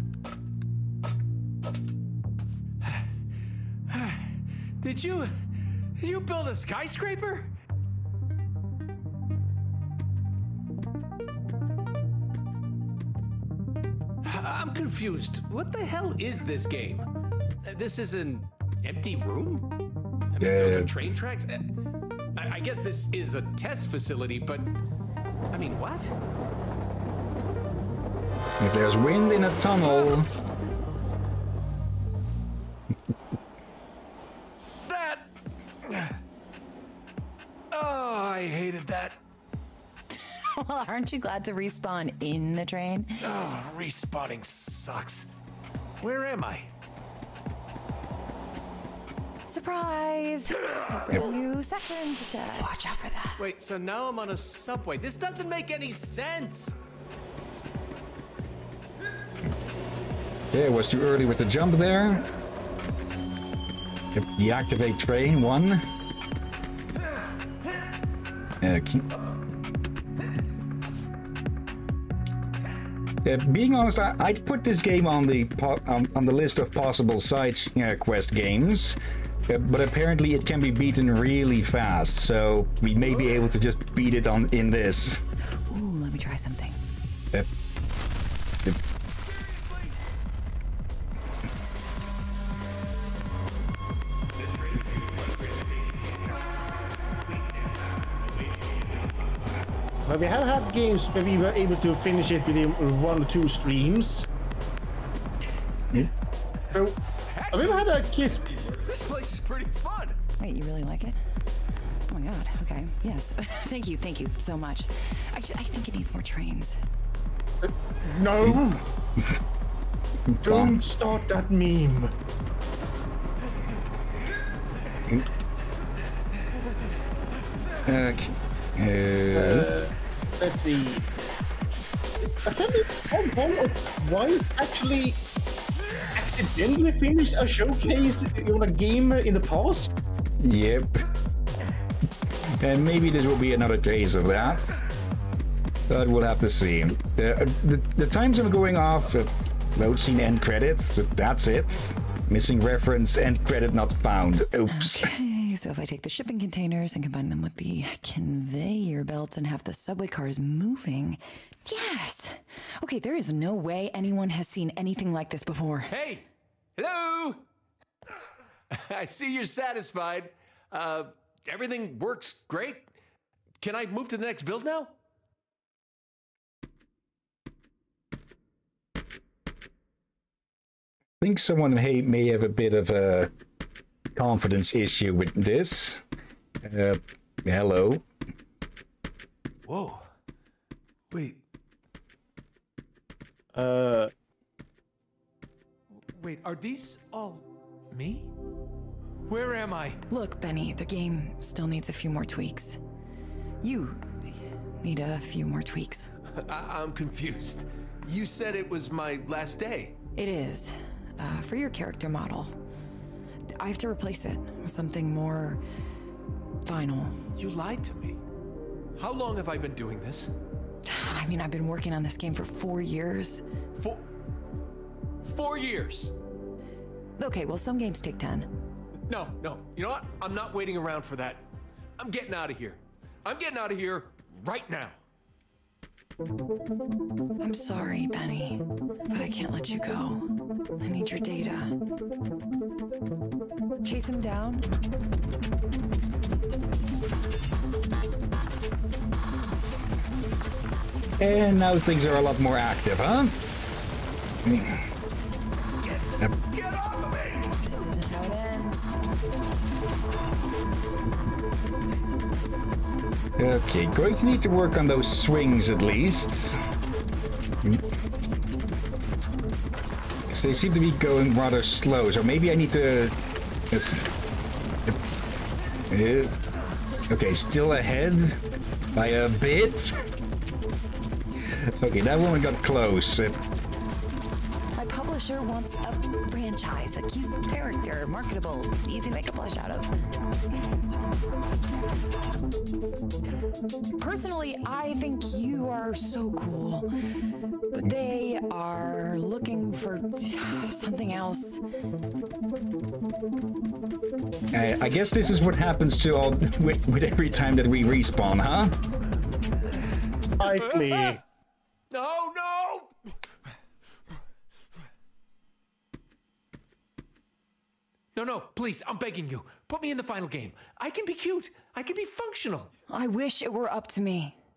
Did you. Did you build a skyscraper? Confused. What the hell is this game? Uh, This is an empty room? I mean, those are train tracks? Uh, I, I guess this is a test facility, but. I mean, what? If there's wind in a tunnel, That. Oh, I hated that. Well, aren't you glad to respawn in the train? Oh, respawning sucks. Where am I? Surprise! Brand new section to test. Watch out for that. Wait, so now I'm on a subway. This doesn't make any sense. yeah, it was too early with the jump there. Yep, Deactivate train, one. Okay. Uh, being honest, I, I'd put this game on the um, on the list of possible side uh, quest games, uh, but apparently it can be beaten really fast. So we may be able to just beat it on in this. Ooh, let me try something. But we have had games where we were able to finish it within one or two streams. So, have you ever had a kiss? This place is pretty fun. Wait, you really like it? Oh my god. Okay. Yes. thank you. Thank you so much. I, ju- I think it needs more trains. No! Don't start that meme. Okay. Uh, Let's see. I found it on one twice actually accidentally finished a showcase on a game in the past. yep. And maybe this will be another case of that. But we'll have to see. The, the, the times I'm going off, uh, load scene end credits, but that's it. Missing reference, end credit not found. Oops. Okay, so if I take the shipping containers and combine them with the conveyor belts and have the subway cars moving. Yes! Okay, there is no way anyone has seen anything like this before. Hey, hello. I see you're satisfied. Uh, everything works great. Can I move to the next build now? I think someone may, may have a bit of a confidence issue with this. Uh, hello. Whoa. Wait, Uh, wait. Are these all me? Where am I? Look, Benny, the game still needs a few more tweaks. You need a few more tweaks. I- I'm confused. You said it was my last day. It is. Uh, for your character model. I have to replace it with something more final. You lied to me. How long have I been doing this? I mean, I've been working on this game for four years. Four. Four years. Okay, well, some games take ten. No, no. You know what? I'm not waiting around for that. I'm getting out of here. I'm getting out of here right now. I'm sorry, Benny, but I can't let you go. I need your data. Chase him down? And now things are a lot more active, huh? Yep. Okay, going to need to work on those swings at least. Because they seem to be going rather slow, so maybe I need to... Let's see. Uh, Okay, still ahead by a bit. Okay, that one got close. Uh, My publisher wants a franchise, a cute character, marketable, easy to make a blush out of. Personally, I think you are so cool. But they are looking for something else. I, I guess this is what happens to all with, with every time that we respawn, huh? likely. No, no! No, no, please, I'm begging you. Put me in the final game. I can be cute. I can be functional. I wish it were up to me.